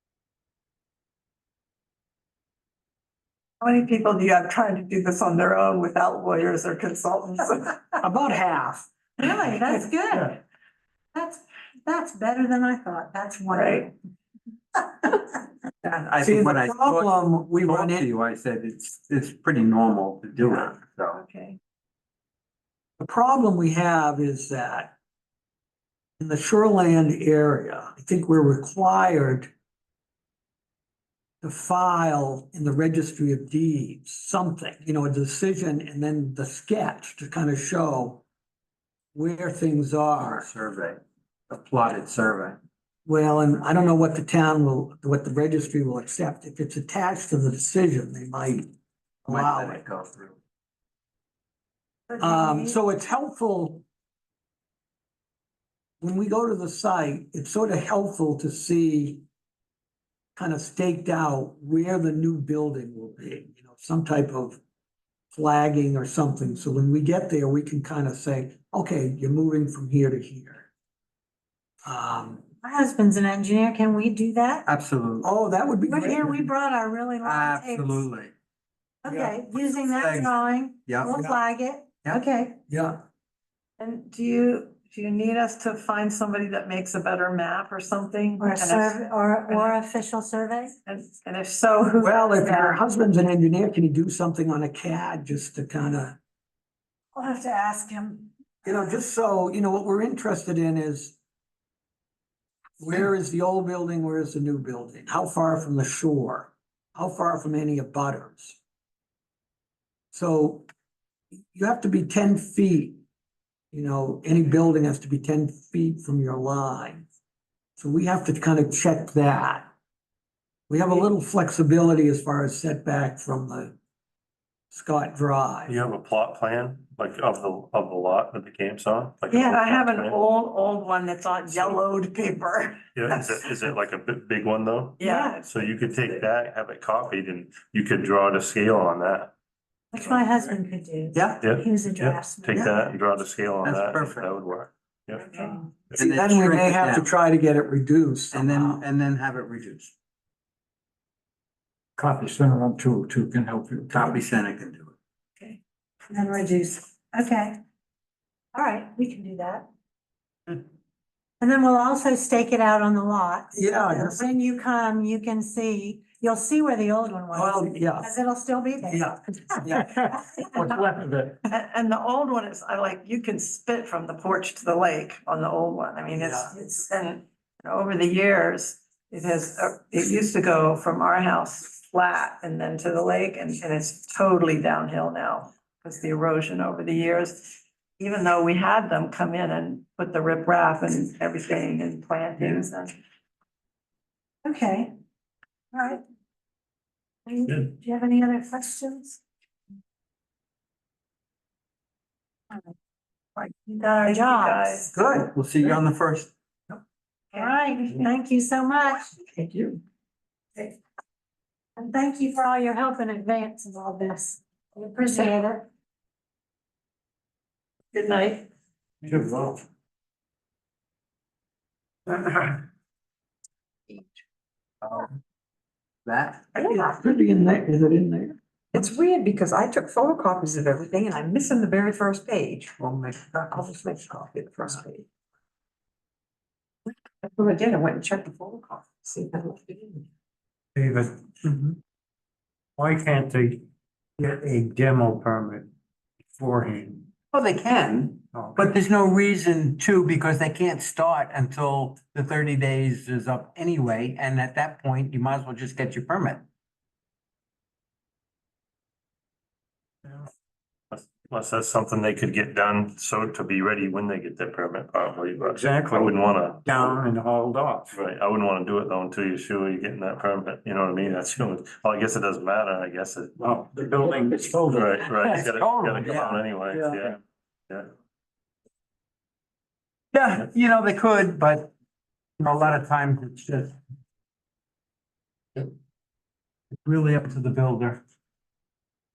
How many people do you have trying to do this on their own without lawyers or consultants? About half. Really, that's Yeah. good. That's, that's better than I thought. That's Right. wonderful. I See, think when I the spoke problem we run spoke to into, you, I said it's, it's pretty normal to do it, so. Okay. the problem we have is that in the shoreland area, I think we're required to file in the registry of deeds, something, you know, a decision and then the sketch to kind of show where things Our are. survey, a plotted survey. Well, and I don't know what the town will, what the registry will accept. If it's attached to the decision, they might Might allow let it. it go through. Um, so it's helpful. When we go to the site, it's sort of helpful to see kind of staked out where the new building will be, you know, some type of flagging or something. So when we get there, we can kind of say, okay, you're moving from here to here. Um, My husband's an engineer. Can we do that? Absolutely, oh, that would be We're great. here, we brought our really long tapes. absolutely, Okay, using that Thanks. drawing, yeah. we'll flag it. Yeah. Okay. Yeah, And do you, do you need us to find somebody that makes a better map or something? Or a And if- survey, or, or official survey? And, and if so, who? well, if your Yeah. husband's an engineer, can you do something on a CAD just to kind of? We'll have to ask him. You know, just so, you know, what we're interested in is where is the old building, where is the new building? How far from the shore? How far from any abutters? So you have to be ten feet, you know, any building has to be ten feet from your line. So we have to kind of check that. We have a little flexibility as far as setback from the Scott Drive. You have a plot plan, like of the, of the lot that the game's on? Like an Yeah, old I have plot an plan? old, old one that's on yellowed paper. Yeah, is it, is it like a big, big one though? Yeah. So you could take that, have it copied and you could draw to scale on that. Which my husband could do. Yeah. Yeah, He was a yeah. draftsman. Take that and draw to scale on That's that. perfect. That would work. Yeah. Okay. See, And then we shrink may it have to down. try to get it reduced And somehow. then, and then have it reduced. copy center on two, two can help you. Copy Center can do it. And then reduce, okay. All right, we can do that. And then we'll also stake it out on the lot. Yeah, I guess- When you come, you can see, you'll see where the old one well, was, Oh, yeah, because it'll still be there. yeah, yeah. What's left of it? And, and the old one is, I like, you can spit from the porch to the lake on the old one. I mean, it's, it's, and over the years, it has, uh, it used to go from our house flat and then to the lake and, and it's totally downhill now because the erosion over the years. Even though we had them come in and put the riprap and everything and plantings and. Okay, all right. Any- Good. Do you have any other questions? All right, We got our Thank you, guys. jobs. Good, we'll see you on the first. All right, thank you so much. Thank you. And thank you for all your help in advance of all this. We appreciate it. Good night. You're wrong. Um, That, Yeah, could be in there, is it in there? It's weird because I took photocopies of everything and I'm missing the very first page. we'll make. I'll just make a copy of the first page. That's what I did. I went and checked the photocopy, see if I left it in. David, why can't they get a demo permit beforehand? Well, they can, Oh, but there's no reason to, because they can't start until the thirty days is up anyway, and at that point, you might as well just get your permit. Unless that's something they could get done, so to be ready when they get their permit probably, but Exactly. I wouldn't wanna. Down and hauled off. Right, I wouldn't wanna do it though until you're sure you're getting that permit, you know what I mean? That's, the only- well, I guess it doesn't matter, I guess it. Well, the building is sold. Right, right, you It's gotta, gotta total, come yeah. out anyway, Yeah. yeah, yeah. Yeah, you know, they could, but you know, a lot of times it's just. It's really up to the builder.